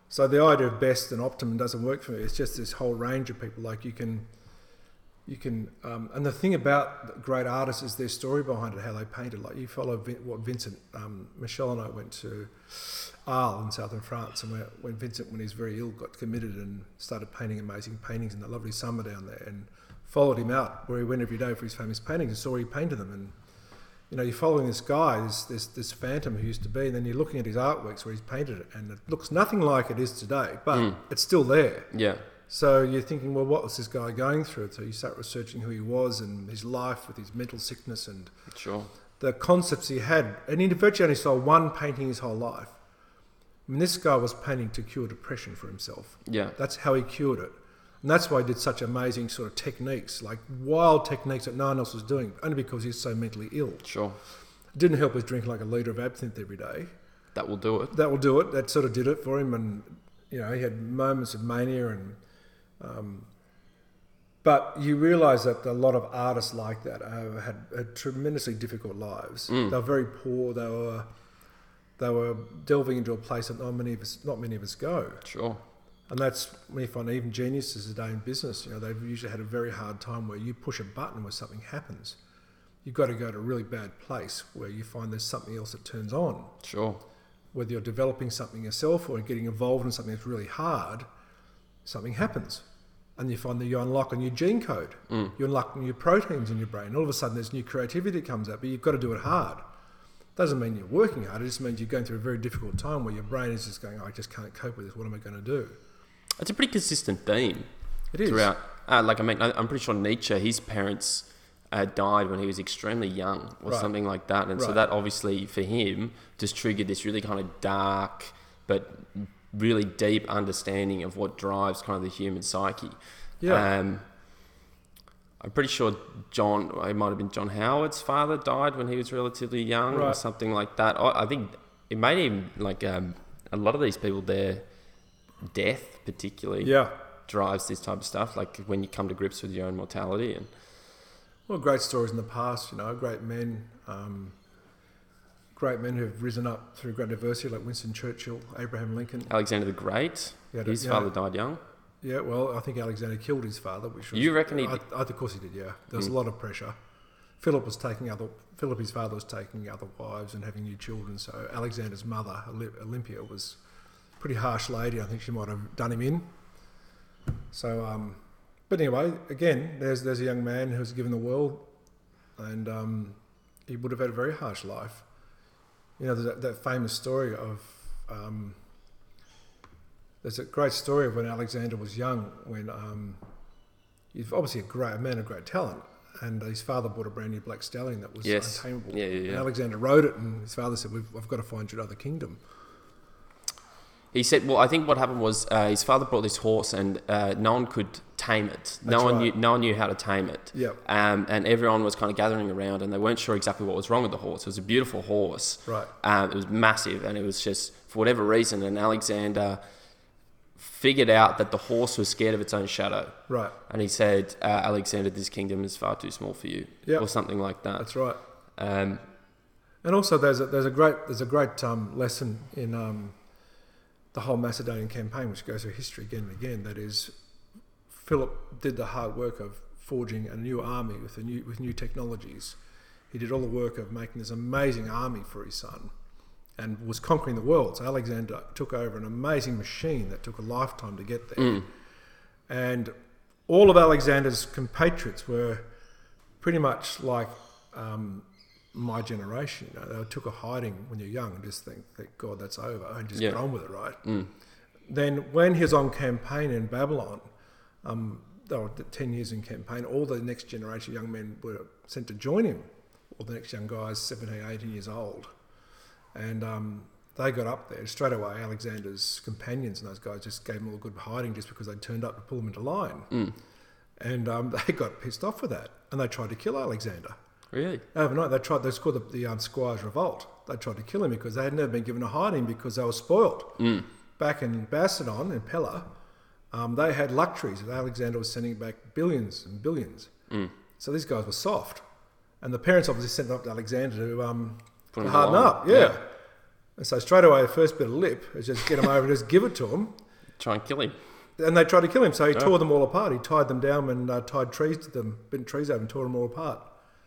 So the idea of best and optimum doesn't work for me. It's just this whole range of people. Like you can, you can, um, and the thing about great artists is their story behind it, how they painted. Like you follow Vin- what Vincent, um, Michelle and I went to Arles in southern France, and where, when Vincent, when he was very ill, got committed and started painting amazing paintings in the lovely summer down there, and followed him out where he went every day for his famous paintings and saw he painted them and you know, you're following this guy, this, this this phantom who used to be, and then you're looking at his artworks where he's painted it, and it looks nothing like it is today, but it's still there. Yeah. So you're thinking, well, what was this guy going through? So you start researching who he was and his life with his mental sickness and Sure. the concepts he had. And he virtually only saw one painting his whole life. I mean, this guy was painting to cure depression for himself. Yeah. That's how he cured it. And that's why he did such amazing sort of techniques, like wild techniques that no one else was doing, only because he's so mentally ill. Sure. Didn't help us drink like a litre of absinthe every day. That will do it. That will do it. That sort of did it for him, and you know he had moments of mania and. Um, but you realise that a lot of artists like that uh, had, had tremendously difficult lives. They were very poor. They were they were delving into a place that not many of us not many of us go. Sure. And that's when you find even geniuses today in business, you know, they've usually had a very hard time where you push a button where something happens. You've got to go to a really bad place where you find there's something else that turns on. Sure. Whether you're developing something yourself or getting involved in something that's really hard, something happens. And you find that you unlock a new gene code. You unlock new proteins in your brain. All of a sudden there's new creativity that comes out, but you've got to do it hard. Doesn't mean you're working hard. It just means you're going through a very difficult time where your brain is just going, I just can't cope with this. What am I going to do? It's a pretty consistent theme It is. throughout. Uh, like I mean, I- I'm pretty sure Nietzsche, his parents uh, died when he was extremely young, or Right. something like that, and so Right. that obviously for him just triggered this really kind of dark but really deep understanding of what drives kind of the human psyche. Yeah. Um, I'm pretty sure John, it might have been John Howard's father died when he was relatively young or Right. something like that. I, I think it made him like um, a lot of these people, their death particularly yeah. drives this type of stuff. Like when you come to grips with your own mortality and Well, great stories in the past, you know, great men, um, great men who've risen up through great adversity, like Winston Churchill, Abraham Lincoln. Alexander the Great, Yeah, his yeah. father died young. Yeah, well, I think Alexander killed his father, which was You reckon he Hmm. I, I, of course he did. Yeah, there was a lot of pressure. Philip was taking other Philip, his father was taking other wives and having new children. So Alexander's mother, Oli- Olympia, was a pretty harsh lady. I think she might have done him in. So, um, but anyway, again, there's there's a young man who was given the world, and um, he would have had a very harsh life. You know, there's that, that famous story of. Um, there's a great story of when Alexander was young, when um, he's obviously a great a man of great talent, and his father bought a brand new black stallion that was Yes. untamable. Yeah, yeah, And yeah. Alexander rode it, and his father said, We've, "I've got to find you another kingdom." He said, "Well, I think what happened was uh, his father brought this horse, and uh, no one could tame it. no That's one right. knew. No one knew how to tame it. Yep. Um, and everyone was kind of gathering around, and they weren't sure exactly what was wrong with the horse. It was a beautiful horse. Right. Um, it was massive, and it was just for whatever reason. And Alexander figured out that the horse was scared of its own shadow, Right. and he said, uh, "Alexander, this kingdom is far too small for you," Yep. or something like that. That's right. Um, And also, there's a, there's a great there's a great um, lesson in um, the whole Macedonian campaign, which goes through history again and again. That is, Philip did the hard work of forging a new army with a new with new technologies. He did all the work of making this amazing army for his son, and was conquering the world. So Alexander took over an amazing machine that took a lifetime to get there, and all of Alexander's compatriots were pretty much like um, my generation. You know, they took a hiding when you're young and just think, "Thank God that's over," and just Yeah. get on with it, right? mm. Then when he was on campaign in Babylon, um, they were t- ten years in campaign. All the next generation of young men were sent to join him. All the next young guys, 17, 18 years old, and um, they got up there straight away. Alexander's companions and those guys just gave him all a good hiding just because they turned up to pull him into line. And um, they got pissed off with that, and they tried to kill Alexander really? overnight. They tried. They called the, the um, Squires Revolt. They tried to kill him because they had never been given a hiding because they were spoiled. Mm. Back in Basildon and Pella, um, they had luxuries. and Alexander was sending back billions and billions. Mm. So these guys were soft, and the parents obviously sent them up to Alexander to um, Put him in harden line. up. Yeah. Yeah. And so straight away, the first bit of lip is just get him over and just give it to him. Try and kill him. And they tried to kill him, so he tore them all apart. He tied them down and uh, tied trees to them, bent trees over and tore them all apart.